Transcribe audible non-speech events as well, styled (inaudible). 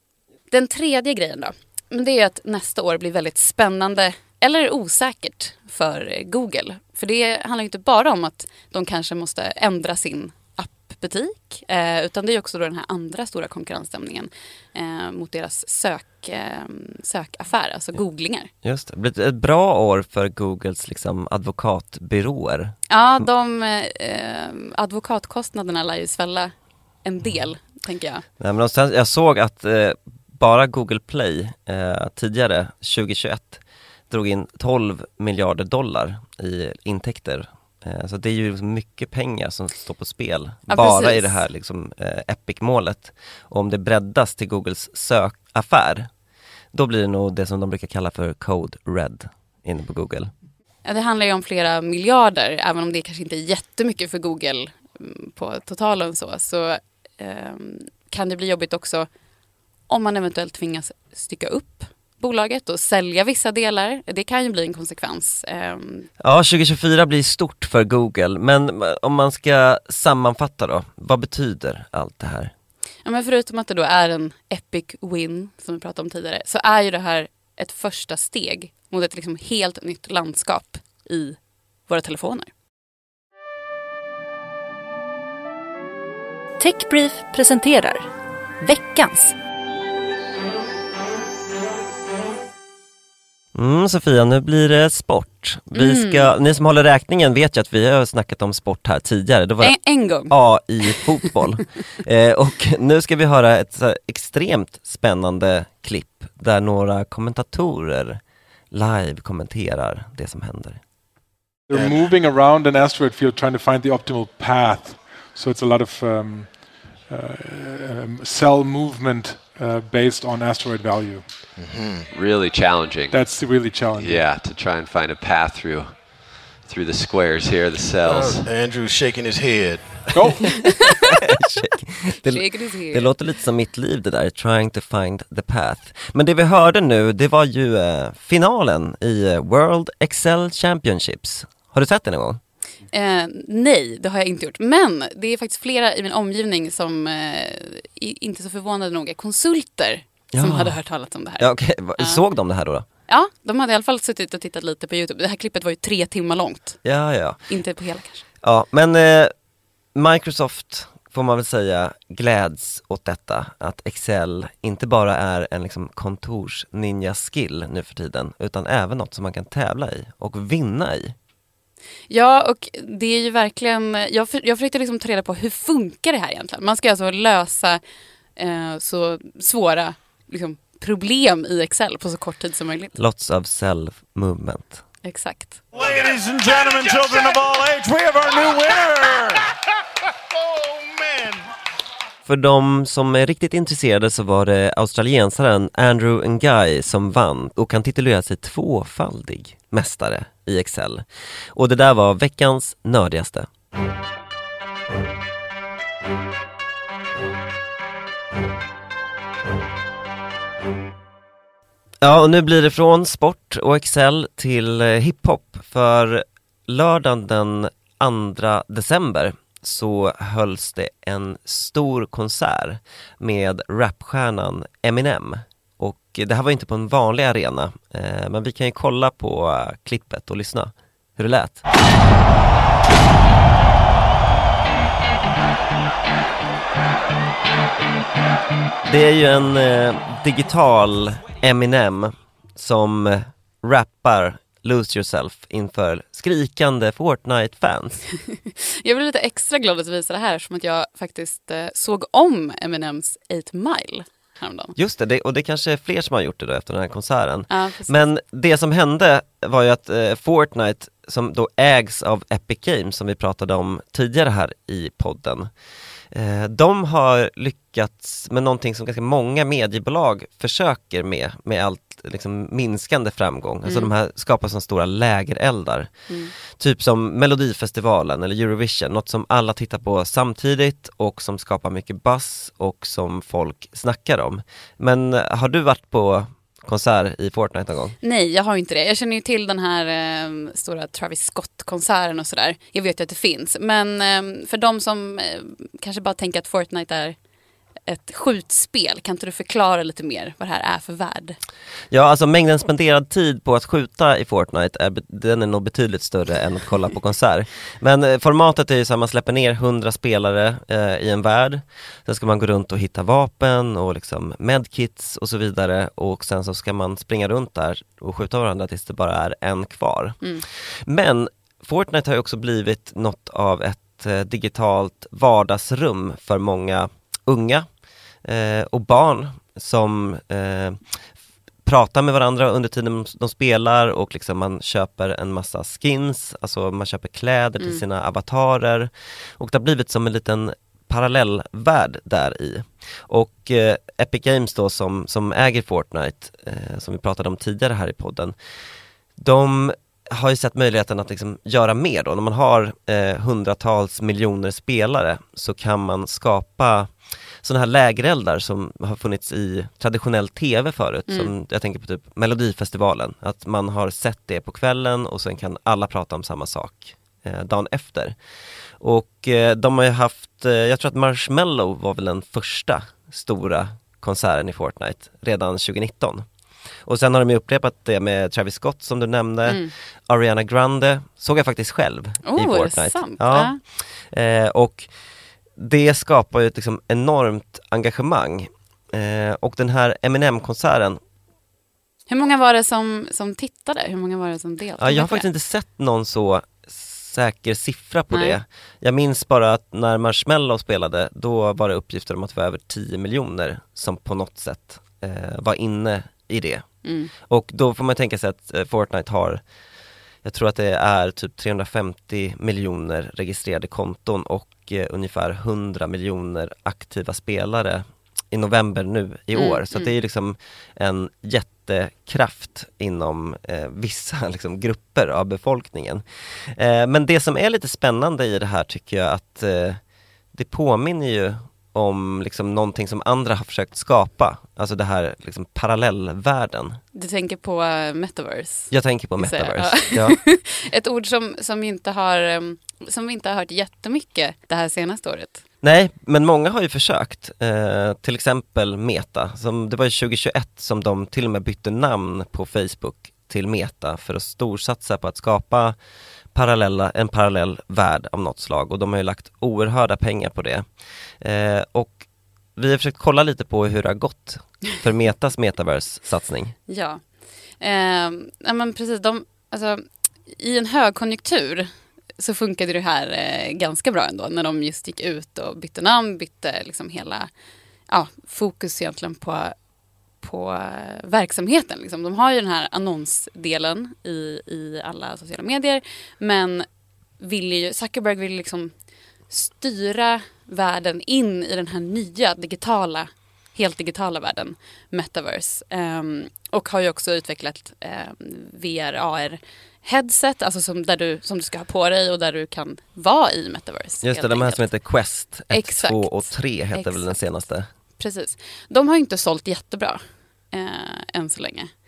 Den tredje grejen då, men det är att nästa år blir väldigt spännande eller osäkert för eh, Google. För det handlar inte bara om att de kanske måste ändra sin appbutik eh, utan det är också då den här andra stora konkurrensstämningen eh, mot deras sök, eh, sökaffär, alltså googlingar. Just det, ett bra år för Googles liksom advokatbyråer. Ja, de eh, advokatkostnaderna lär ju svälla en del, tänker jag. Nej, men sen, jag såg att eh, bara Google Play tidigare, 2021, drog in 12 miljarder dollar i intäkter. Eh, så det är ju liksom mycket pengar som står på spel, Ja, bara precis. i det här liksom, eh, Epic-målet. Och om det breddas till Googles sökaffär, då blir det nog det som de brukar kalla för Code Red inne på Google. Ja, det handlar ju om flera miljarder, även om det kanske inte är jättemycket för Google mm, på totalen så, så ehm, kan det bli jobbigt också om man eventuellt tvingas stycka upp bolaget och sälja vissa delar. Det kan ju bli en konsekvens. Ehm, Ja, 2024 blir stort för Google, men om man ska sammanfatta då, vad betyder allt det här? ja, men förutom att det då är en epic win, som vi pratade om tidigare, så är ju det här ett första steg mot ett liksom helt nytt landskap i våra telefoner. Techbrief presenterar veckans Mm, Sofia, nu blir det sport. Vi ska, Ni som håller räkningen vet ju att vi har snackat om sport här tidigare. Det var En, en gång. A i fotboll. (laughs) eh, och nu ska vi höra ett så här extremt spännande klipp där några kommentatorer live kommenterar det som händer. They're moving around an asteroid field trying to find the optimal path. So it's a lot of um, um, cell movement uh, based on asteroid value. really challenging. That's really challenging. yeah, to try and find a path through through the squares here, the cells. Andrew's shaking his head. (laughs) Go! Det, Shaken is here. det låter lite som mitt liv det där, trying to find the path. Men det vi hörde nu, det var ju eh, finalen i eh, World Excel Championships. Har du sett den någon gång? Eh, nej, det har jag inte gjort. Men det är faktiskt flera i min omgivning som eh, inte så förvånade nog är konsulter som Ja. hade hört talas om det här. Ja. Va- Såg de det här då? då? Ja, de hade i alla fall suttit och tittat lite på Youtube. Det här klippet var ju tre timmar långt. Ja, ja. Inte på hela kanske. Ja, men eh, Microsoft får man väl säga gläds åt detta, att Excel inte bara är en liksom kontors ninja skill nu för tiden, utan även något som man kan tävla i och vinna i. Ja, och det är ju verkligen... Jag, för, jag försökte liksom ta reda på hur funkar det här egentligen? Man ska alltså lösa eh, så svåra liksom, problem i Excel på så kort tid som möjligt. Lots of self movement. Exakt. Ladies and gentlemen, children of all age, we have our new winner! (laughs) För de som är riktigt intresserade så var det australiensaren Andrew Ngai som vann och kan titulera sig tvåfaldig mästare i Excel. Och det där var veckans nördigaste. Ja, och nu blir det från sport och Excel till eh, hiphop. För lördagen den 2 december så hölls det en stor konsert med rapstjärnan Eminem. Och det här var inte på en vanlig arena, eh, men vi kan ju kolla på eh, klippet och lyssna hur det lät. Det är ju en eh, digital Eminem som rappar Lose Yourself inför skrikande Fortnite-fans. (laughs) Jag blev lite extra glad att visa det här som att jag faktiskt eh, såg om Eminems 8 Mile häromdagen. Just det, det, och det kanske är fler som har gjort det då efter den här konserten. Ja. Men det som hände var ju att eh, Fortnite, som då ägs av Epic Games, som vi pratade om tidigare här i podden, de har lyckats med någonting som ganska många mediebolag försöker med, med allt liksom minskande framgång. Alltså de här skapar som stora lägereldar. Typ som Melodifestivalen eller Eurovision, något som alla tittar på samtidigt och som skapar mycket buzz och som folk snackar om. Men eh, har du varit på konsert i Fortnite någon gång? Nej, jag har inte det. Jag känner ju till den här eh, stora Travis Scott-konserten och sådär. Jag vet ju att det finns. Men eh, för de som eh, kanske bara tänker att Fortnite är ett skjutspel, kan inte du förklara lite mer vad det här är för värld? Ja, alltså mängden spenderad tid på att skjuta i Fortnite, är, den är nog betydligt större än att kolla på konsert. Men eh, formatet är ju så här, man släpper ner 100 spelare eh, i en värld. Sen ska man gå runt och hitta vapen och liksom medkits och så vidare och sen så ska man springa runt där och skjuta varandra tills det bara är en kvar. Men Fortnite har också blivit något av ett eh, digitalt vardagsrum för många unga eh, och barn som eh, pratar med varandra under tiden de spelar och liksom man köper en massa skins, alltså man köper kläder till sina avatarer och det har blivit som en liten parallellvärld där i. Och eh, Epic Games då som, som äger Fortnite, eh, som vi pratade om tidigare här i podden, de har ju sett möjligheten att liksom göra mer då. När man har eh, hundratals miljoner spelare så kan man skapa sådana här lägereldar som har funnits i traditionell tv förut, som jag tänker på typ Melodifestivalen, att man har sett det på kvällen och sen kan alla prata om samma sak eh, dagen efter. Och eh, de har ju haft, eh, jag tror att Marshmello var väl den första stora konserten i Fortnite redan 2019. Och sen har de ju upprepat det med Travis Scott som du nämnde, Ariana Grande såg jag faktiskt själv i Oh, är det Fortnite. sant? Ja. Eh, och det skapar ju ett liksom enormt engagemang. Eh, och den här Eminem-konserten, Hur många var det som, som tittade? Hur många var det som deltog? ja, jag har faktiskt inte sett någon så säker siffra på Nej. det. Jag minns bara att när Marshmello spelade, då var det uppgifter om att det var över 10 miljoner som på något sätt eh, var inne i det. Mm. Och då får man tänka sig att eh, Fortnite har, jag tror att det är typ 350 miljoner registrerade konton och eh, ungefär 100 miljoner aktiva spelare i november nu i Mm, år. Så att det är liksom en jättekraft inom eh, vissa (laughs) liksom, grupper av befolkningen. Eh, men det som är lite spännande i det här tycker jag att eh, det påminner ju om liksom någonting som andra har försökt skapa, alltså det här liksom parallellvärlden. Du tänker på eh, metaverse? Jag tänker på metaverse. Ja. (laughs) Ett ord som, som, inte har, em, som vi inte har hört jättemycket det här senaste året. Nej, men många har ju försökt. Eh, till exempel Meta. Som, det var ju 2021 som de till och med bytte namn på Facebook till Meta för att storsatsa på att skapa parallella, en parallell värld av något slag och de har ju lagt oerhörda pengar på det. Eh, och vi har försökt kolla lite på hur det har gått för (laughs) Metas metaverse-satsning. Ja, ja men precis. De, alltså, I en högkonjunktur så funkade det här eh, ganska bra ändå när de just gick ut och bytte namn, bytte liksom hela ja, fokus egentligen på, på eh, verksamheten. Liksom. De har ju den här annonsdelen i, i alla sociala medier men vill ju, Zuckerberg vill liksom styra världen in i den här nya digitala helt digitala världen, metaverse. Ehm, och har ju också utvecklat ehm, um, VR, AR headset, alltså som, där du, som du ska ha på dig och där du kan vara i metaverse. Just det, de här som heter Quest 1, Exakt. 2 och 3 heter väl den Exakt. senaste. Precis. De har inte sålt jättebra eh, än så länge.